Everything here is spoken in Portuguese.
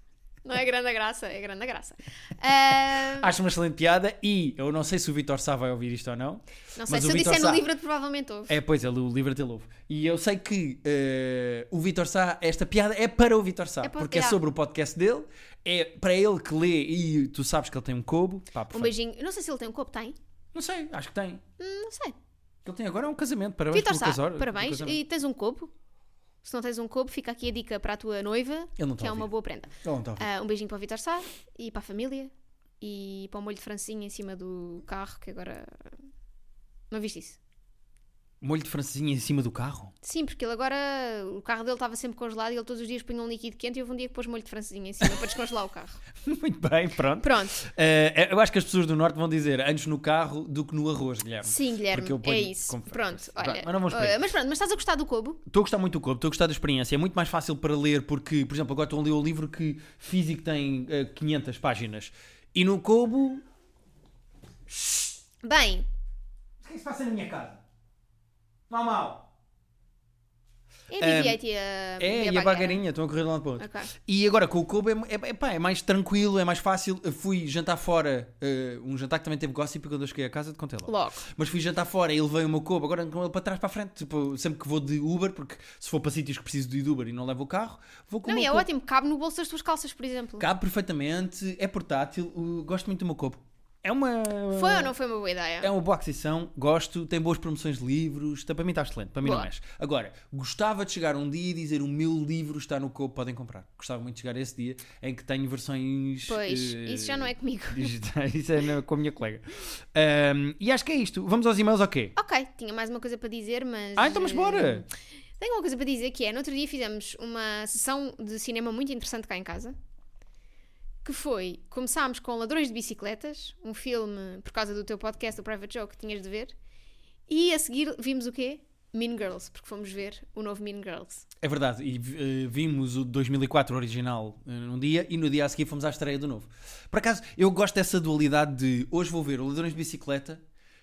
Não é grande a graça, é grande a graça. Ah, Ahm, acho uma excelente piada. E eu não sei se o Vitor Sá vai ouvir isto ou não. Não sei, Mas se o eu Vítor disser no Sá- livro, provavelmente houve. É, pois, ele, o livro até louvo. E eu sei que eh, o Vitor Sá, esta piada é para o Vitor Sá, É para- porque é yeah. sobre o podcast dele, é para ele que lê e tu sabes que ele tem um cobo. Pá, Um perfeito. beijinho. Eu Não sei se ele tem um copo, tem? Não sei, acho que tem. Hum, Não sei. Ele tem agora um casamento, parabéns Vitor pelo Sá, casório- parabéns. pelo casamento. E tens um copo? Se não tens um copo, fica aqui a dica para a tua noiva, Ele não que tá a é uma ouvir. boa prenda. Ele não está a ouvir. Ah, um beijinho para o Vitor Sá e para a família e para o molho de francinha em cima do carro, que agora. Não viste isso? Ah. Molho de francesinha em cima do carro? Sim, porque ele agora. O carro dele estava sempre congelado e ele todos os dias punha um líquido quente e houve um dia que pôs molho de francesinha em cima para descongelar o carro. Muito bem, pronto. Pronto. Eh, eu acho que as pessoas do Norte vão dizer antes no carro do que no arroz, Guilherme. Sim, Guilherme, Porque eu ponho- é isso. confesso. Pronto, Pronto, olha. mas não vamos por aí. mas pronto, mas estás a gostar do Cobo? Estou a gostar muito do clube, estou a gostar da experiência. É muito mais fácil para ler porque, por exemplo, agora estou a ler o livro que físico tem eh, 500 páginas. E no Kobo. Bem, O que é que se passa na minha casa? Mal, mal. É a BB-8 e a. É, e a bagarinha, estão a correr de um lado para o outro. Ok. E agora com o Kobo é, é- é pá, é mais tranquilo, é mais fácil. Eu fui jantar fora, eh, um jantar que também teve gossip, e quando eu cheguei a casa, te contei logo. Logo. Mas fui jantar fora e levei o meu Kobo, agora com ele para trás, para a frente. Tipo, sempre que vou de Uber, porque se for para sítios que preciso de ir de Uber e não levo o carro, vou com Não, o e meu é Kobo. ótimo, cabe no bolso das tuas calças, por exemplo. Cabe perfeitamente, é portátil, o- gosto muito do meu copo. É uma. Foi ou não foi uma boa ideia? É uma boa aquisição, gosto, tem boas promoções de livros, tá- para mim está excelente, para mim Boa. não és. Agora, gostava de chegar um dia e dizer o meu livro está no copo, podem comprar. Gostava muito de chegar a esse dia em que tenho versões. Pois, eh, isso já não é comigo. digitais, isso é na- com a minha colega. Ahm, e acho que é isto. Vamos aos e-mails ou quê? Ok, tinha mais uma coisa para dizer, mas. Ah, então mas bora! eh, Tenho uma coisa para dizer que é: no outro dia fizemos uma sessão de cinema muito interessante cá em casa. Que foi, começámos com Ladrões de Bicicletas, um filme por causa do teu podcast, do Private Joe, que tinhas de ver. E a seguir vimos o quê? Mean Girls, porque fomos ver o novo Mean Girls. É verdade, e eh, vimos o 2004 original eh, num dia e no dia a seguir fomos à estreia do novo. Por acaso, eu gosto dessa dualidade de hoje vou ver o Ladrões de Bicicleta,